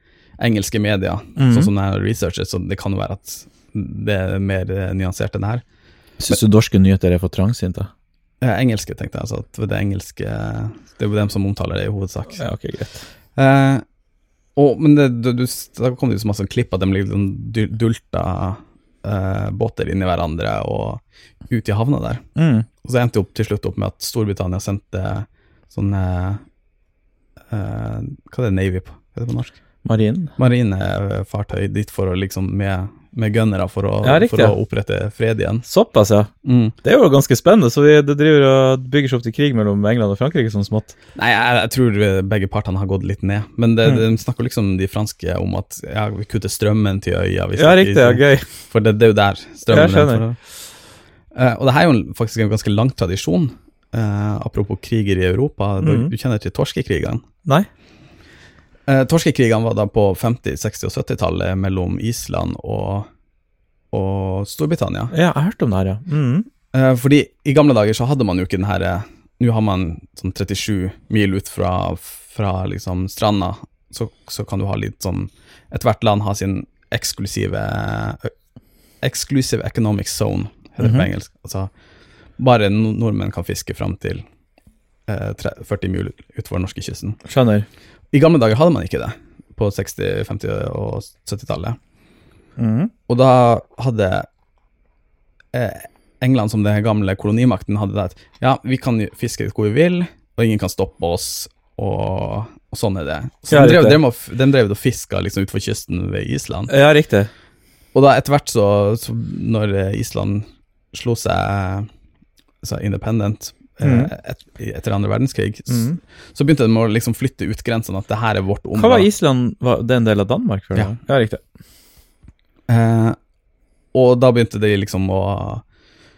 engelske medier, sånn som denne researchet, så det kan jo være at det er mer eh, nyansert enn det her. Syns du norske nyheter er for trangsynte? Eh, engelske, tenkte jeg, altså. At det engelske Det er jo dem som omtaler det i hovedsak. Ja, ok, greit. Eh, og, men det, du, du, da kom det jo så masse klipp at de blir sånn dul- dulta eh, båter inn i hverandre og ut i havna der. Mm. Og så endte det opp, til slutt opp med at Storbritannia sendte sånne eh, Hva er det Navy på? Hva er det på norsk? Marin? Marinefartøy dit for å liksom med, med gunnere for, å- Ja, riktig. Mm. for å opprette fred igjen. Såpass, ja. Det er jo ganske spennende, så vi, det driver og bygger seg opp til krig mellom England og Frankrike sånn smått. Nei, jeg, jeg tror begge partene har gått litt ned. Mm. Men det, de snakker liksom de franske om at ja, vi kutter strømmen til øya. hvis Ja, ikke- riktig, ja, gøy. For det, det er jo der strømmen Jeg skjønner. Eh, og det her er jo en- faktisk en ganske lang tradisjon. eh, apropos kriger i Europa, Mm. du, du kjenner til torskekrigene. Nei? Eh, torskekrigene var da på 50-, 60- og 70-tallet mellom Island og, og Storbritannia. Ja, jeg har hørt om det her, ja. Mm. Eh, fordi i gamle dager så hadde man jo ikke den her eh, Nå har man sånn 37 mil ut fra, fra liksom stranda, så, så kan du ha litt sånn Ethvert land har sin eksklusive eh, Exclusive Economic Zone, heter det på engelsk. Altså, bare no- nordmenn kan fiske fram til eh, tre- 40 mil utenfor norskekysten. Skjønner. I gamle dager hadde man ikke det, på 60-, 50- og 70-tallet. Mhm. Og da hadde eh, England, som den gamle kolonimakten, hadde det at ja, vi kan jo fiske hvor vi vil, og ingen kan stoppe oss, og, og sånn er det. Så Ja, de drev, riktig. drev, og f- de drev og fiska liksom utfor kysten ved Island. Ja, riktig. Og da etter hvert, så, så når eh, Island slo seg så independent eh, Mhm. et, etter andre verdenskrig, s- Mhm. så begynte de å liksom flytte ut grensene, at det her er vårt Hva var område. Island? Var det en del av Danmark? før? Ja. ja, riktig. Eh, og da begynte de liksom å,